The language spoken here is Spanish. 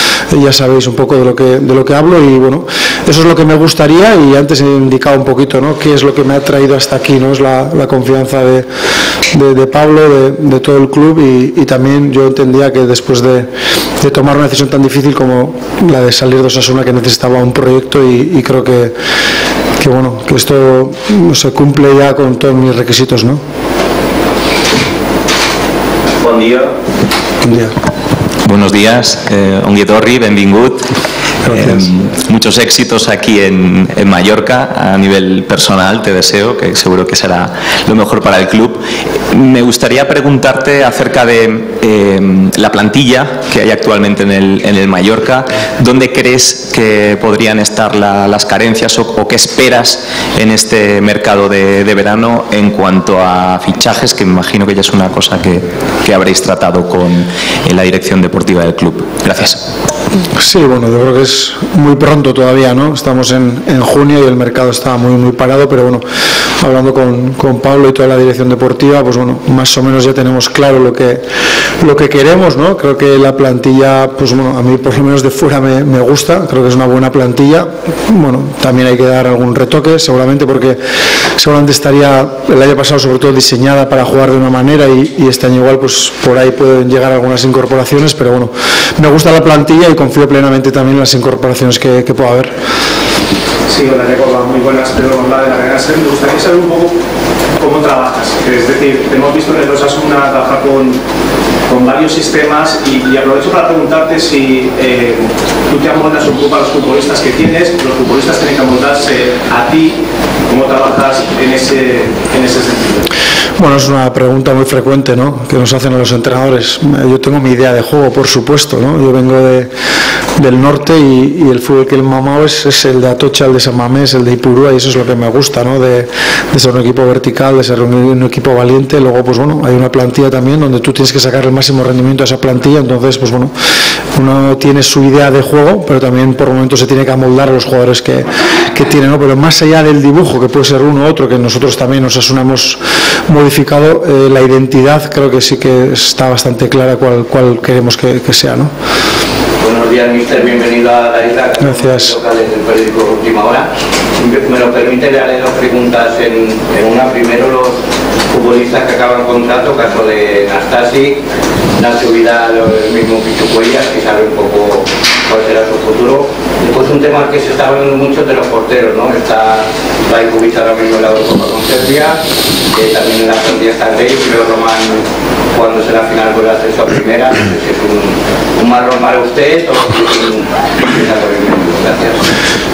ya sabéis un poco de lo que, de lo que hablo y bueno, eso es lo que me gustaría y antes he indicado un poquito, ¿no? qué es lo que me ha traído hasta aquí, ¿no? es la, confianza de, de, Pablo, de, todo el club y también yo entendía que después de de tomar una decisión tan difícil como la de salir de Osasuna que necesitaba un proyecto y, y creo que, que, bueno que esto no se cumple ya con todos mis requisitos ¿no? Buen día. Buen día. Buenos días, eh, Ongi Torri, benvingut. Eh, muchos éxitos aquí en, en, Mallorca a nivel personal, te deseo, que seguro que será lo mejor para el club. Me gustaría preguntarte acerca de eh, la plantilla que hay actualmente en el, en el Mallorca. ¿Dónde crees que podrían estar la, las carencias o, o, qué esperas en este mercado de, de, verano en cuanto a fichajes, que me imagino que ya es una cosa que, que habréis tratado con la dirección deportiva del club? Gracias. Sí, bueno, yo creo que es muy pronto todavía, ¿no? Estamos en, en, junio y el mercado está muy, muy parado, pero bueno, hablando con, con, Pablo y toda la dirección deportiva, pues bueno, más o menos ya tenemos claro lo que, lo que queremos, ¿no? Creo que la plantilla, pues bueno, a mí por lo menos de fuera me, me gusta, creo que es una buena plantilla. Bueno, también hay que dar algún retoque, seguramente, porque seguramente estaría el año pasado, sobre todo, diseñada para jugar de una manera y, y este año igual, pues por ahí pueden llegar algunas incorporaciones, pero bueno, me gusta la plantilla y confío plenamente también en las incorporaciones que, que pueda haber. Sí, hola Jacoba, muy buenas, Pedro González de la Cadena Me gustaría saber un poco cómo trabajas. Es decir, hemos visto en el Osasuna trabajar con, con varios sistemas y, aprovecho para preguntarte si eh, tú te amoldas un poco a los futbolistas que tienes, los futbolistas tienen que amoldarse a ti, cómo trabajas en ese, en ese sentido. Bueno, es una pregunta muy frecuente ¿no? que nos hacen a los entrenadores. Yo tengo mi idea de juego, por supuesto. ¿no? Yo vengo de, del norte y, el fútbol que he mamado es, es, el de Atocha, el de San Mamés, el de Ipurúa y eso es lo que me gusta, ¿no? de, ser un equipo vertical, de ser un, un, equipo valiente. Luego, pues bueno, hay una plantilla también donde tú tienes que sacar el máximo rendimiento a esa plantilla. Entonces, pues bueno, uno tiene su idea de juego, pero también por momentos se tiene que amoldar a los jugadores que, que tiene. ¿no? Pero más allá del dibujo, que puede ser uno u otro, que nosotros también nos asunamos modificado, eh, la identidad creo que sí que está bastante clara cuál, cuál queremos que, que sea. ¿no? Buenos días, mister. Bienvenido a la isla. Gracias. Locales del periódico Última Hora. Me lo permite, le haré dos preguntas en, en una. Primero, los futbolistas que acaban contrato, caso de Nastasi, Nacho Vidal o el mismo Pichu Cuellas, que sabe un poco cuál será su futuro. Después un tema que se está hablando mucho de los porteros, ¿no? Está Rajkovic ahora mismo en la Eurocopa con Serbia, también en la plantilla está Rey, pero Román cuando será final con el acceso a primera, no sé si es un, un marrón para usted o si es un,